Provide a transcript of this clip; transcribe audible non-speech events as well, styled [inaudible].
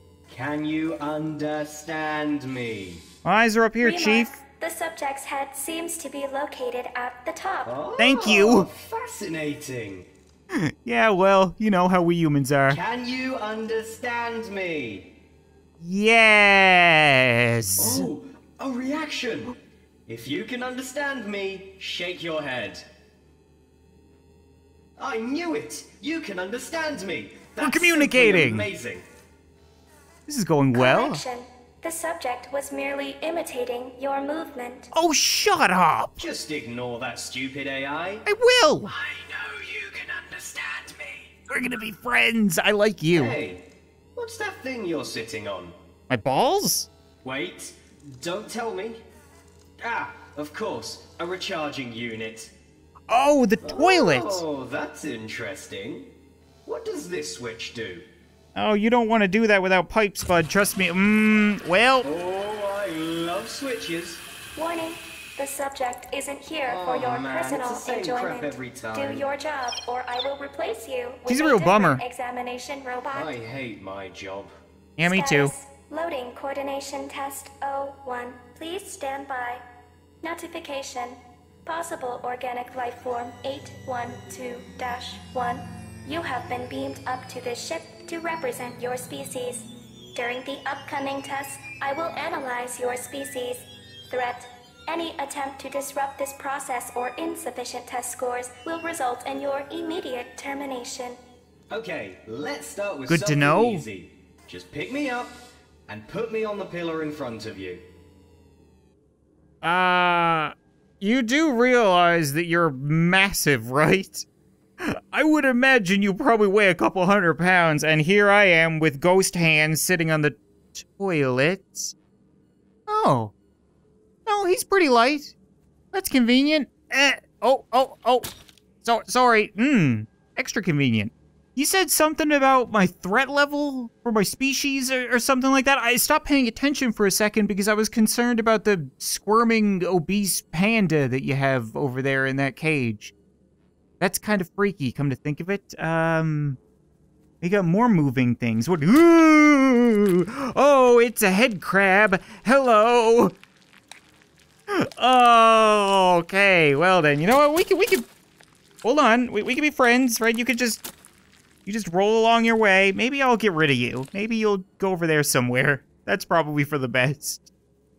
Can you understand me? Eyes are up here, Remark. Chief. The subject's head seems to be located at the top. Oh, Thank you. Fascinating. [laughs] Yeah, well, you know how we humans are. Can you understand me? Yes. Oh, a reaction. If you can understand me, shake your head. I knew it. You can understand me. That's simply communicating. Amazing. This is going well. Correction. The subject was merely imitating your movement. Oh, shut up. Just ignore that stupid AI. I will. I know you can understand me. We're gonna be friends. I like you. Hey, what's that thing you're sitting on? My balls? Wait, don't tell me. Ah, of course, a recharging unit. Oh, the toilet. Oh, that's interesting. What does this switch do? Oh, you don't want to do that without pipes, bud. Trust me. Mmm. Well, Oh, I love switches. Warning. The subject isn't here for Oh, your man, it's personal the same crap enjoyment. every time. Do your job, or I will replace you with She's a a real different bummer. examination robot. I hate my job. yeah, me too. Loading coordination test 01. Please stand by. Notification. Possible organic life form 812-1. You have been beamed up to this ship to represent your species. During the upcoming tests, I will analyze your species. Threat. Any attempt to disrupt this process or insufficient test scores will result in your immediate termination. Okay, let's start with Good to something know. easy. Just pick me up and put me on the pillar in front of you. Uh, You do realize that you're massive, [laughs] right? I would imagine you probably weigh a couple hundred pounds, and here I am with ghost hands sitting on the toilet. Oh. No, he's pretty light. That's convenient. Eh. Oh, oh, oh. So, sorry. Hmm. Extra convenient. You said something about my threat level for my species or, or, something like that. I stopped paying attention for a second because I was concerned about the squirming, obese panda that you have over there in that cage. That's kind of freaky, come to think of it. Um, we got more moving things. What? Ooh! [gasps] Oh, it's a head crab. Hello. Oh, [gasps] okay. Well then, you know what? We can we can hold on. We we can be friends, right? You could just you just roll along your way. Maybe I'll get rid of you. Maybe you'll go over there somewhere. That's probably for the best.